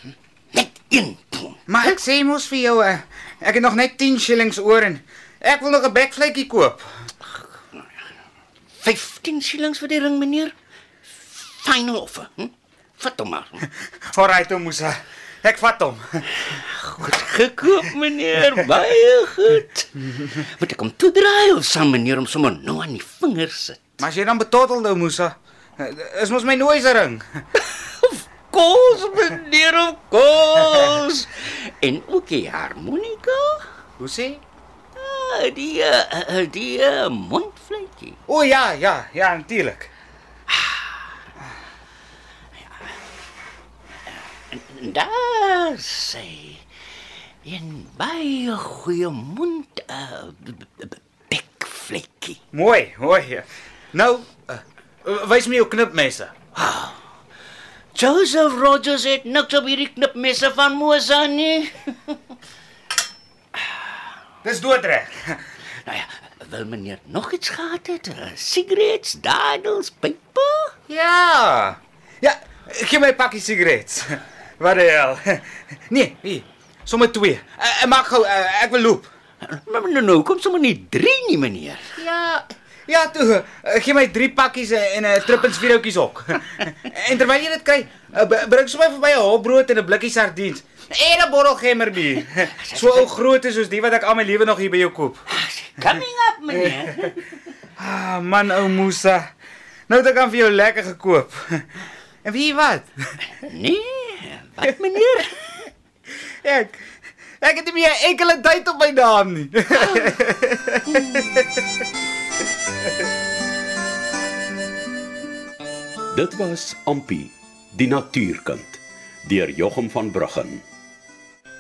net 1 pond. Maar ek sê mos vir jou, eh, ek het nog net 10 shillings oor en ek wil nog 'n bekvletjie koop. 15 shillings vir die ring, meneer. Final offer. Hm? Vat hom maar. Alraai toe Musa. Ek vat hom. Goed gekoop, meneer. Baie goed. Moet ek hom toedraai of sal meneer hom sommer nou aan die vingers sit? Maar as jy dan betotel nou Musa, eh, is mos my nooi se ring. Kos, meneer, of kos. en ook die harmonika. Hoe sê? Ah, die eh, eh, die eh, mondfluitjie. O ja, ja, ja, natuurlik. En Daar sê in baie goeie mond 'n uh, bekvlekkie. Mooi, mooi. Nou, uh, wys my jou knipmesse. Joseph Rogers het niks op hierdie knipmesse van Mosa nie. Dis doodreg. nou ja, wil meneer nog iets gehad het? Eh, Sigarets, dadels, pype? Ja. Ja, gee my 'n pakkie sigarette. Wat die hel? Nee, hier. Sommige twee. Uh, maak gou, uh, ek wil loop. Nou nou, nou kom sommer nie 3 nie, meneer. Ja. Ja, toe. Uh, gee my 3 pakkies eh, en 'n uh, trippens vierhoutjies hok. en terwyl jy dit kry, uh, b- bring sommer vir my 'n hopbrood en 'n blikkie sardiens en 'n bottel gemmerbier. so ou groot is soos die wat ek al my lewe nog hier by jou koop. Coming up, meneer. Ah, man ou Musa. Nou het ek aan vir jou lekker gekoop. En weet jy wat? nee, wat meneer? Ek ek het nie meer 'n enkele tyd op my naam nie. Dit was Ampi, die natuurkind, deur Jochum van Bruggen.